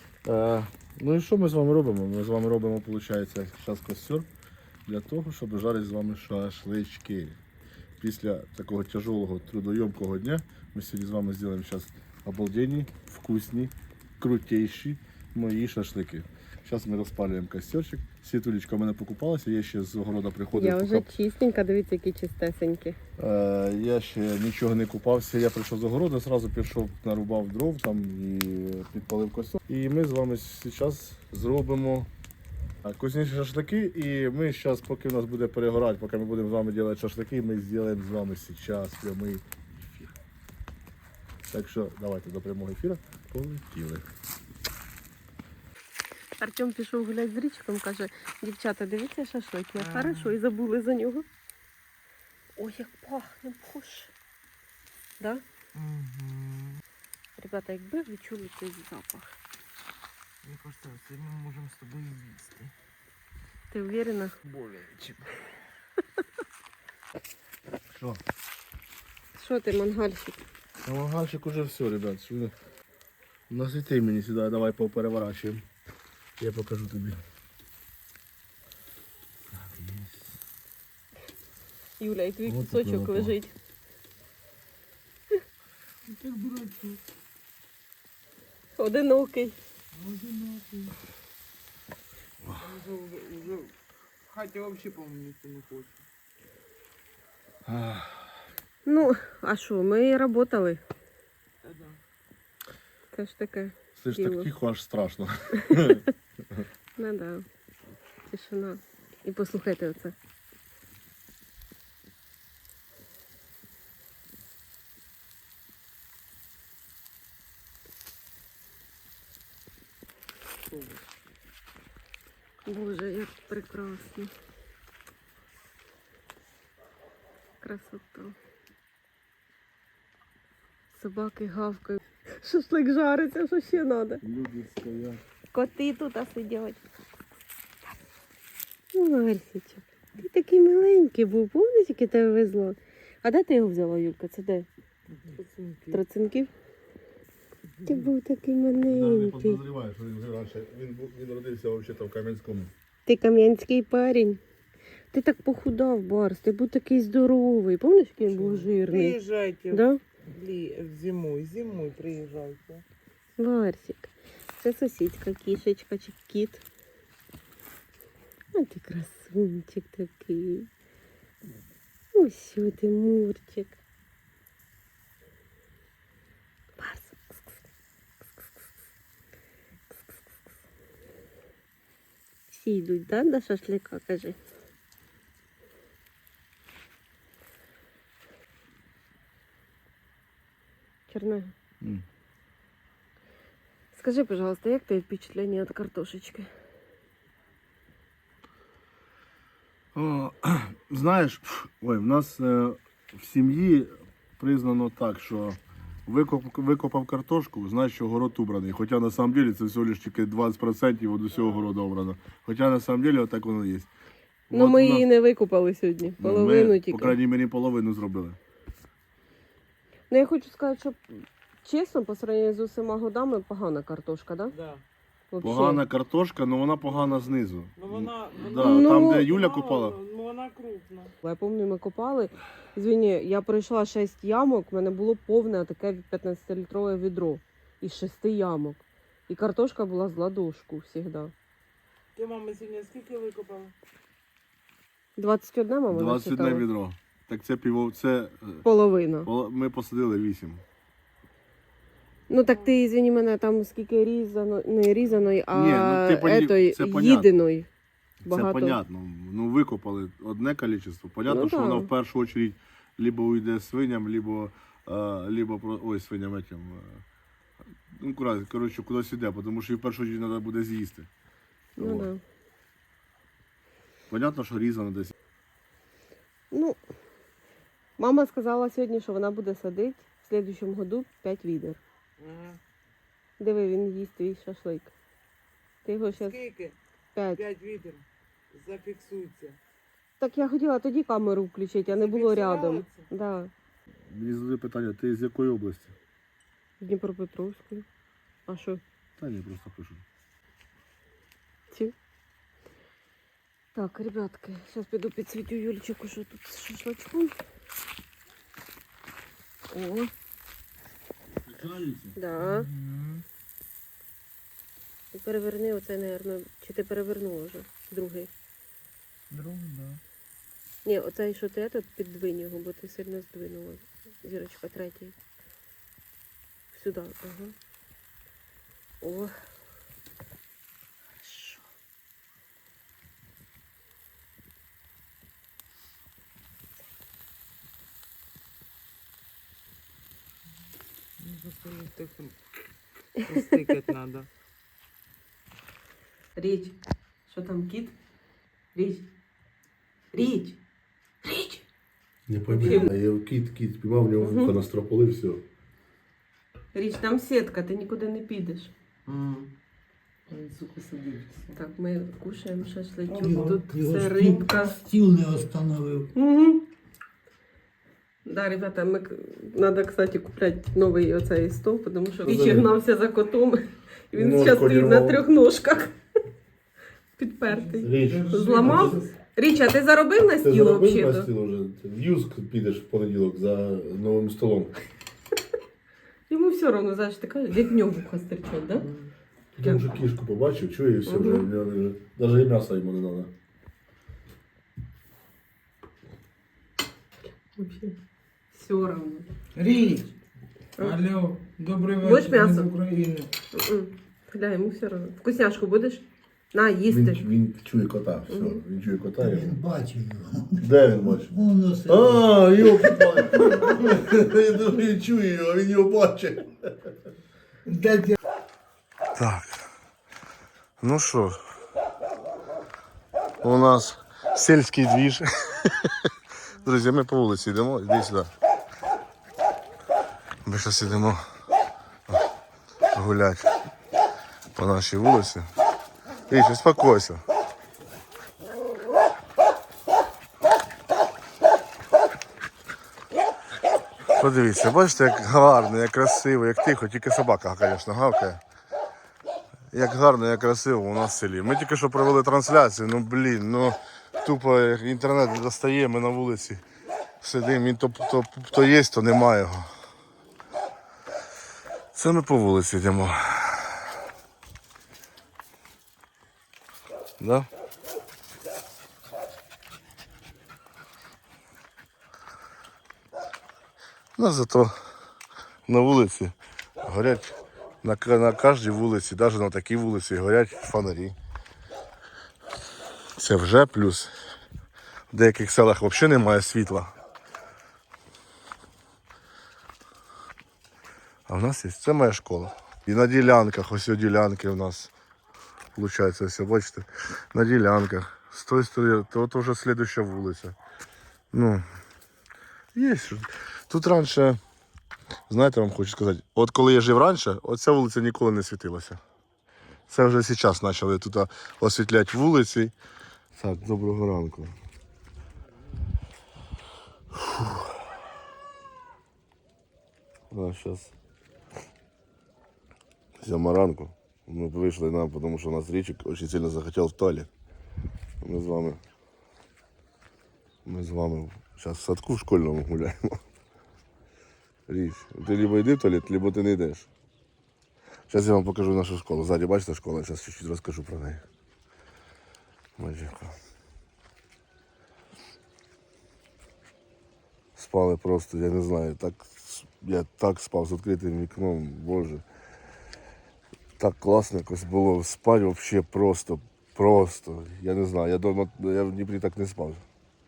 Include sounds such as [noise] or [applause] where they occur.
Е, ну і що ми з вами робимо? Ми з вами робимо, виходить, зараз костер для того, щоб жарити з вами шашлички. Після такого тяжелого трудойомкого дня ми сьогодні з вами зробимо зараз обалденні, вкусні, крутейші мої шашлики. Зараз ми розпалюємо костерчик. Світулечка в мене покупалася, я ще з огорода приходив. Я вже чистенька, дивіться, які чистесенькі. Е, я ще нічого не купався. Я прийшов з огороду, одразу пішов, нарубав дров там і підпалив костюм. І ми з вами зараз зробимо е, вкусніші шашлики. І ми зараз, поки в нас буде перегорати, поки ми будемо з вами робити шашлики, ми зробимо з вами зараз прямий ефір. Так що давайте до прямого ефіру полетіли. Артем пішов гуляти з річком, каже, дівчата, дивіться шашлик, я Ага. хорошо, і забули за нього. Ой, як пахне, боже. Да? Угу. Ребята, якби ви чули цей запах. Мне кажется, це ми можемо з тобою їсти. Ти уверена? Более чим. [laughs] Що? Що ти, мангальщик? Ну, мангальчик уже все, ребят. Що ви- Насвіти мені сюди, давай попереворачуємо. Я покажу тебе. Юля, і твій От кусочок така лапа. лежить. Ну, Тепер. Одинокий. Одинокий. Уже, в хаті взагалі, по-моєму, ніхто не хочет. Ну, а что, мы і працювали. Та да. Це ж таке. Це ж так тихо, аж страшно. [laughs] Ну да. Тишина. І послухайте оце. Боже, як прекрасно. Красота. Собаки гавкають. Шашлик жариться, що ще треба? Люди стоять. Коти тут сидять. Ну, Арсічок, ти такий миленький був, пам'ятаєш, яке тебе везло? А де ти його взяла, Юлька? Це де? Пацанки. Троцинків? Ти був такий не маленький. підозріваю, що він вже раніше. Він, був- він родився взагалі в Кам'янському. Ти кам'янський парень. Ти так похудав, Барс, ти був такий здоровий. Пам'ятаєш, який він був жирний? Приїжджайте Да? лі... зимою, зимою приїжджайте. Барсик. Це сусідка, кішечка чи кіт. А ти красунчик такий. Ось ну, ти, Мурчик. Барс. Всі йдуть, да, до шашлыка, кажи. Черного. Mm. Скажи, пожалуйста, як твоє впечатлення від картошечки? О, [clears throat] знаєш, [clears throat] ой, в нас е, в сім'ї признано так, що викоп, викопав картошку, знаєш, що город убраний. Хоча на самом деле це всього лиш тільки 20% від усього городу обрано. Хоча на самом деле отак воно є. Ну, От ми нас- її не викупали сьогодні. ну, Половину ми, тільки. По крайній мірі, половину зробили. Ну я хочу сказати, що чесно, по сравненню з усіма годами погана картошка, да? Да. Вообще. Погана картошка, але вона погана знизу. Ну вона, Да, Ну, там, де Юля мало, купала. Ну вона крупна. Я пам'ятаю, ми копали. Звіні, я пройшла 6 ямок, в мене було повне таке 15-літрове відро із 6 ямок. І картошка була з ладошку завжди. Ти, мама, сьогодні скільки викопала? 21, мама, 21 насчитала? відро. Так це піво, це е, Половина. поло- ми посадили 8. Ну так ти, извини мене, там скільки різано, не різаної, а Ні, ну, ти поні- етої, це понятно. їденої. Це Багато. понятно. Ну викопали одне кількість. Понятно, Ну, що да. воно в першу чергу либо уйде свиням, либо, е, либо про- ой, свиням этим. е, Ну, кура- коротше, кудись іде, тому що і в першу чергу треба буде з'їсти. Ну, Вот. да. Понятно, що різано десь. ну, мама сказала сьогодні, що вона буде садити в слідчому году 5 відер. Ага. Диви, він їсть твій шашлик. Ти його зараз Скільки? 5. П'ять вітер. Зафіксуйся. Так я хотіла тоді камеру включити, а не було рядом. Да. Мені задали питання, ти з якої області? Дніпропетровською. А що? Та ні, просто пишу. Ці? Так, ребятки, зараз піду підсвітю Юльчику, що тут з шашлачком. О, да. Угу. Ти переверни оцей, наверное, чи ти перевернула вже другий. Другий, да. Ні, оцей, що ти тут піддвинь його, бо ти сильно здвинула. Зірочка третій. Сюди, ага. О. Стикать надо. Рич, что там кіт? Рич, Рич, Рич. Не побігла. Я кіт, кіт у в нього вуха настропали, все. Рич, там сетка, ты никуда не підеш. Так, мы кушаем шашлыки, Тут все рыбка, Стіл не остановив. Угу. Да, ребята, ми надо, кстати, купляти новий оцей стол, тому що. Гнався за котом. І він Ножку зараз стоїть на трьох ножках. Підпертий. Річ. Зламав? Річа, ти заробив на Ти стіл заробив на взагалі? стіл вже? Ти В Юск підеш в понеділок за новим столом. [laughs] Йому все одно, знаєш, ти кажеш, як в нього вуха стирчать, да? Він вже кішку побачив, чує і все, вже, Мгм. вже, навіть і м'яса йому не треба. Вообще. Все одно. Річ! Алло, добрий Будеш вечір ми з м'ясо? України. М-м. Йому все одно. Вкусняшку будеш? На, їсти. Він, він чує кота, все, він чує кота. і- Він бачив його. Де він бачить? Воно сидить. А, йоп, [laughs] Я думаю, він чує його, він його бачить. Так. Ну що, у нас сільський двіж. [laughs] Друзі, ми по вулиці йдемо, іди сюди. Ми зараз йдемо гуляти по нашій вулиці. Річ, успокойся. Подивіться, бачите, як гарно, як красиво, як тихо, тільки собака, звісно, гавкає. Як гарно, як красиво у нас в селі. Ми тільки що провели трансляцію, ну блін, ну тупо інтернет достає, ми на вулиці сидимо, він то, то, то є, то немає його. Це ми по вулиці йдемо. Да? Ну зато на вулиці горять на, на кожній вулиці, навіть на такій вулиці горять фонарі. Це вже плюс. В деяких селах взагалі немає світла. А в нас є. Це моя школа. І на ділянках, ось ділянки у нас. Получається, ось, бачите, на ділянках. З тої сторони, то, то вже слідуща вулиця. Ну, є. Тут раніше, знаєте, вам хочу сказати, от коли я жив раніше, оця вулиця ніколи не світилася. Це вже зараз почали тут освітляти вулиці. Так, доброго ранку. Зараз. Сьома ранку. Ми вийшли нам, тому що у нас річик дуже сильно захотів в туалет. Ми з вами. Ми з вами зараз в садку в школьному гуляємо. Річ, ти либо йди в туалет, либо ти не йдеш. Зараз я вам покажу нашу школу. Ззаді бачите школа, зараз чуть-чуть розкажу про неї. Бачите. Спали просто, я не знаю, так, я так спав з відкритим вікном, боже. Так класно якось було. Спати взагалі просто, просто. Я не знаю, я дома, я в Дніпрі так не спав.